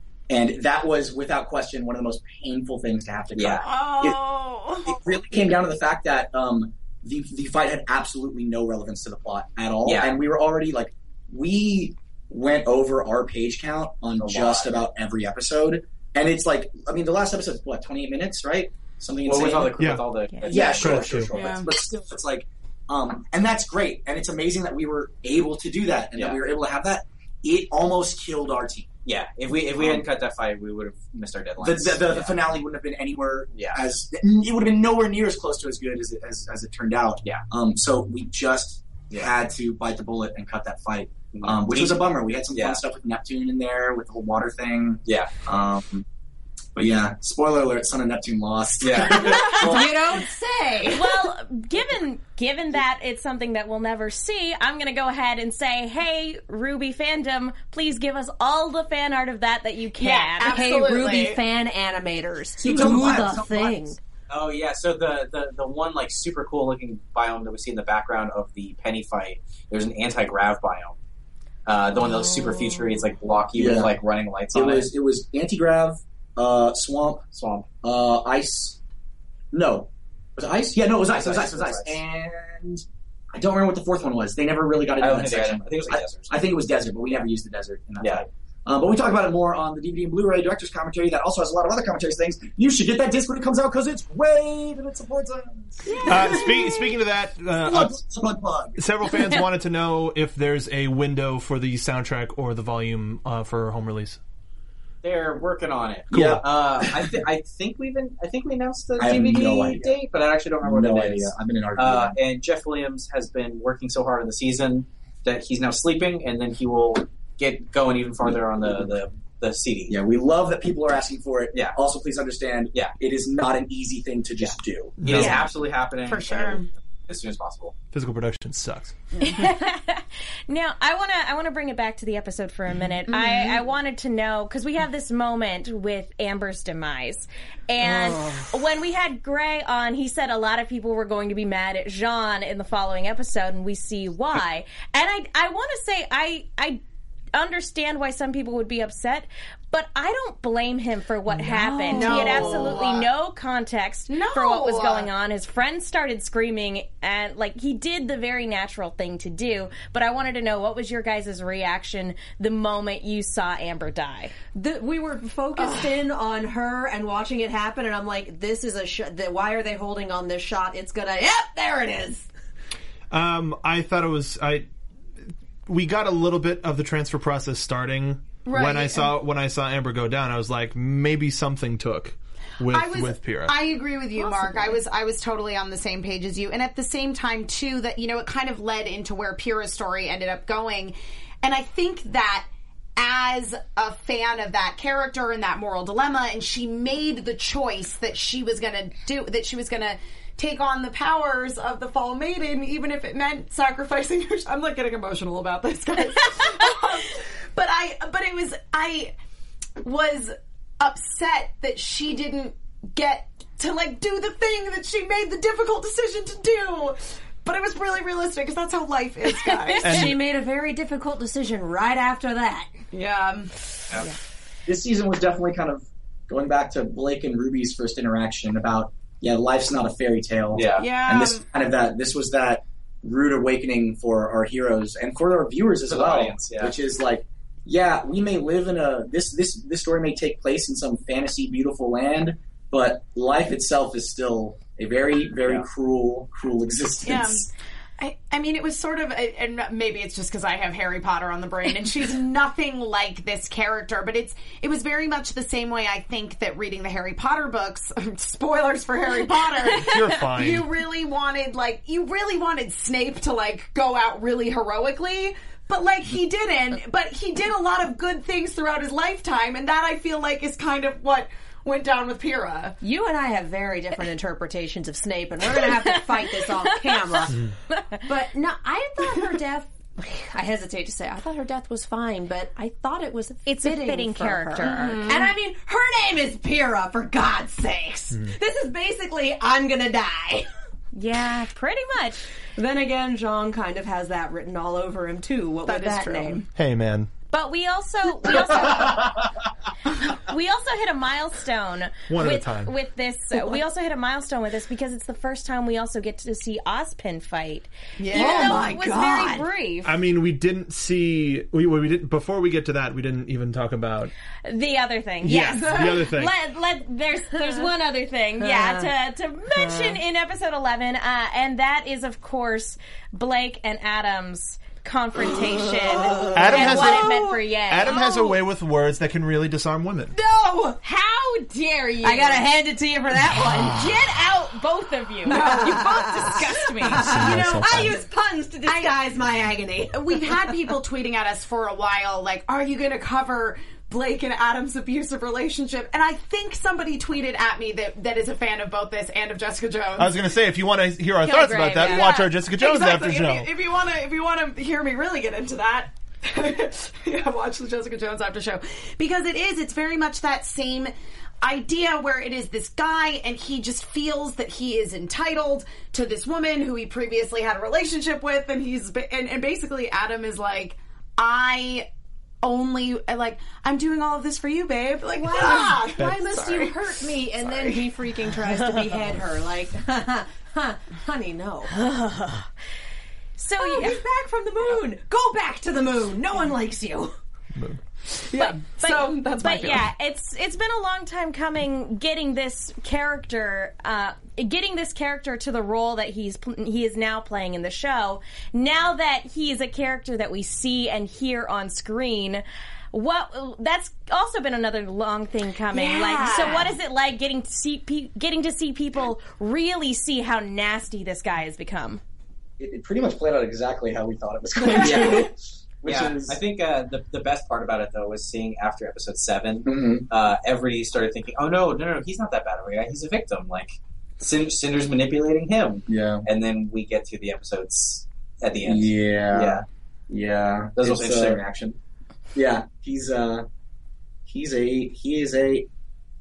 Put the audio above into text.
and that was without question one of the most painful things to have to cut. Yeah. oh, It really came down to the fact that um, the the fight had absolutely no relevance to the plot at all, Yeah. and we were already like we went over our page count on A just lot. about every episode, and it's like I mean the last episode's what twenty eight minutes, right? Something Well, insane. with all the Yeah. with all the Yeah, sure, Credits sure, too. sure. Yeah. But, but still, it's like, um, and that's great, and it's amazing that we were able to do that, and that Yeah. we were able to have that. It almost killed our team. yeah. If we if we hadn't cut that fight, we would have missed our deadline. Um, The, the, the, the finale wouldn't have been anywhere yeah. as it would have been nowhere near as close to as good as it, as, as it turned out. Yeah. Um. So we just Yeah. had to bite the bullet and cut that fight, Mhm. um, which We- was a bummer. We had some Yeah. fun stuff with Neptune in there with the whole water thing. Yeah. Um. But yeah, spoiler alert: Son of Neptune lost. yeah. Well, You don't say. well, given given that it's something that we'll never see, I'm going to go ahead and say, hey, Ruby fandom, please give us all the fan art of that that you can. Hey, Absolutely. Ruby fan animators, do don't lie, the don't thing. lie. Oh yeah, so the, the the one like super cool looking biome that we see in the background of the penny fight, there's an anti grav biome. Uh, the one that looks super futury, it's like blocky Yeah. with like running lights It on was it was anti grav, uh, swamp, it. Swamp. uh, ice. No, was it ice? Yeah, no, it was ice. It was ice. It was ice. Ice, ice. And I don't remember what the fourth one was. They never really got I into don't that think they had section. them. I think it was like desert. I think it was desert, but we never used the desert in that Yeah. fight. Uh, but we talk about it more on the DVD and Blu-ray director's commentary. That also has a lot of other commentaries things. You should get that disc when it comes out because it's way that it supports us. Uh, speak, speaking of that, uh, Plug, uh, plug, plug. several fans wanted to know if there's a window for the soundtrack or the volume uh, for home release. They're working on it. Cool. Yeah. Uh, I, th- I think we've been, I think we announced the I have DVD no idea. date, but I actually don't remember no what it is. idea. I'm in an argument. Uh, and Jeff Williams has been working so hard on the season that he's now sleeping, and then he will get going even farther on the the, the CD. yeah, we love that people are asking for it. Yeah. Also, please understand. Yeah. It is not an easy thing to just do. It is No. absolutely happening For sure. as soon as possible. Physical production sucks. Now, I want to I want to bring it back to the episode for a minute. I, I wanted to know because we have this moment with Amber's demise, and when we had Gray on, he said a lot of people were going to be mad at Jean in the following episode, and we see why. and I I want to say I I understand why some people would be upset. But I don't blame him for what happened. He had absolutely no context for what was going on. His friends started screaming, and like he did the very natural thing to do. But I wanted to know what was your guys' reaction the moment you saw Amber die? the, we were focused in on her and watching it happen, and I'm like, "This is a sh- the, why are they holding on this shot? It's gonna yep, there it is." Um, I thought it was I. We got a little bit of the transfer process starting when I saw when I saw Amber go down. I was like, maybe something took with I was, with Pyrrha. I agree with you, Mark. I was I was totally on the same page as you, and at the same time too that you know it kind of led into where Pira's story ended up going, and I think that as a fan of that character and that moral dilemma and she made the choice that she was going to do that she was going to take on the powers of the fall maiden even if it meant sacrificing her I'm like getting emotional about this guys Um, but I but it was I was upset that she didn't get to like do the thing that she made the difficult decision to do but it was really realistic because that's how life is guys she made a very difficult decision right after that. yeah this season was definitely kind of going back to Blake and Ruby's first interaction about yeah, life's not a fairy tale. Yeah. yeah And this is kind of that this was that rude awakening for our heroes and for our viewers as For the well. audience, yeah. Which is like, yeah, we may live in a this this this story may take place in some fantasy beautiful land, but life itself is still a very, very Yeah. cruel, cruel existence. I, I mean, it was sort of, I- and maybe it's just because I have Harry Potter on the brain, and she's nothing like this character. But it's, it was very much the same way I think that reading the Harry Potter books, spoilers for Harry Potter, You're fine. you really wanted like you really wanted Snape to like go out really heroically, but like he didn't. But he did a lot of good things throughout his lifetime, and that I feel like is kind of what went down with Pyrrha. You and I have very different interpretations of Snape, and we're going to have to fight this off camera. but no, I thought her death. I hesitate to say I thought her death was fine, but I thought it was It's a fitting fitting for her. character. Mm-hmm. And I mean, her name is Pyrrha, for God's sakes. This is basically I'm gonna die. Yeah, pretty much. Then again, Zhang kind of has that written all over him too. What was That is that true. name? Hey, man. But we also we also we also hit a milestone One at with, a time. with this. uh, we also hit a milestone with this because it's the first time we also get to see Ospin fight. Yeah, even Oh though my it was God. very brief. I mean, we didn't see. We, we didn't before we get to that. We didn't even talk about. The other thing, yes. Yeah, the other thing. Let, let, there's there's one other thing, Uh-huh. yeah, to, to mention in episode 11, uh, and that is of course Blake and Adam's confrontation Adam and has what a- it meant for Oh, Yang. Adam has a way with words that can really disarm women. No! How dare you? I gotta hand it to you for that one. Get out, both of you. you both disgust me. you know, I use puns to disguise my agony. we've had people tweeting at us for a while, like, are you going to cover Blake and Adam's abusive relationship? And I think somebody tweeted at me that, that is a fan of both this and of Jessica Jones. I was going to say, if you want to hear our thoughts about grave, that, yeah. watch our Jessica Jones exactly. after show. If you- If you want to, if you want to hear me really get into that, yeah, watch the Jessica Jones after show because it is. It's very much that same idea where it is this guy and he just feels that he is entitled to this woman who he previously had a relationship with, and he's ba- and, and basically Adam is like, I only like I'm doing all of this for you, babe. Like, ah, Why must you hurt me? And then he freaking tries to behead her. Like, huh, honey, no. So, Oh, yeah. he's back from the moon. Go back to the moon. No one likes you. so that's my but feeling. yeah, it's it's been a long time coming getting this character, uh, getting this character to the role that he's pl- he is now playing in the show. Now that he is a character that we see and hear on screen. What that's also been another long thing coming. Like, so what is it like getting to see pe- getting to see people really see how nasty this guy has become? It, it pretty much played out exactly how we thought it was going to. Yeah. Which yeah, is I think uh, the the best part about it though was seeing after episode 7 Mhm. uh, everybody started thinking, "Oh no, no, no, he's not that bad of a guy. He's a victim. Like Cin- Cinder's manipulating him." Yeah. And then we get to the episodes at the end. Yeah. Yeah. Yeah. that was also an It's, interesting uh, reaction. yeah. He's uh he's a he is a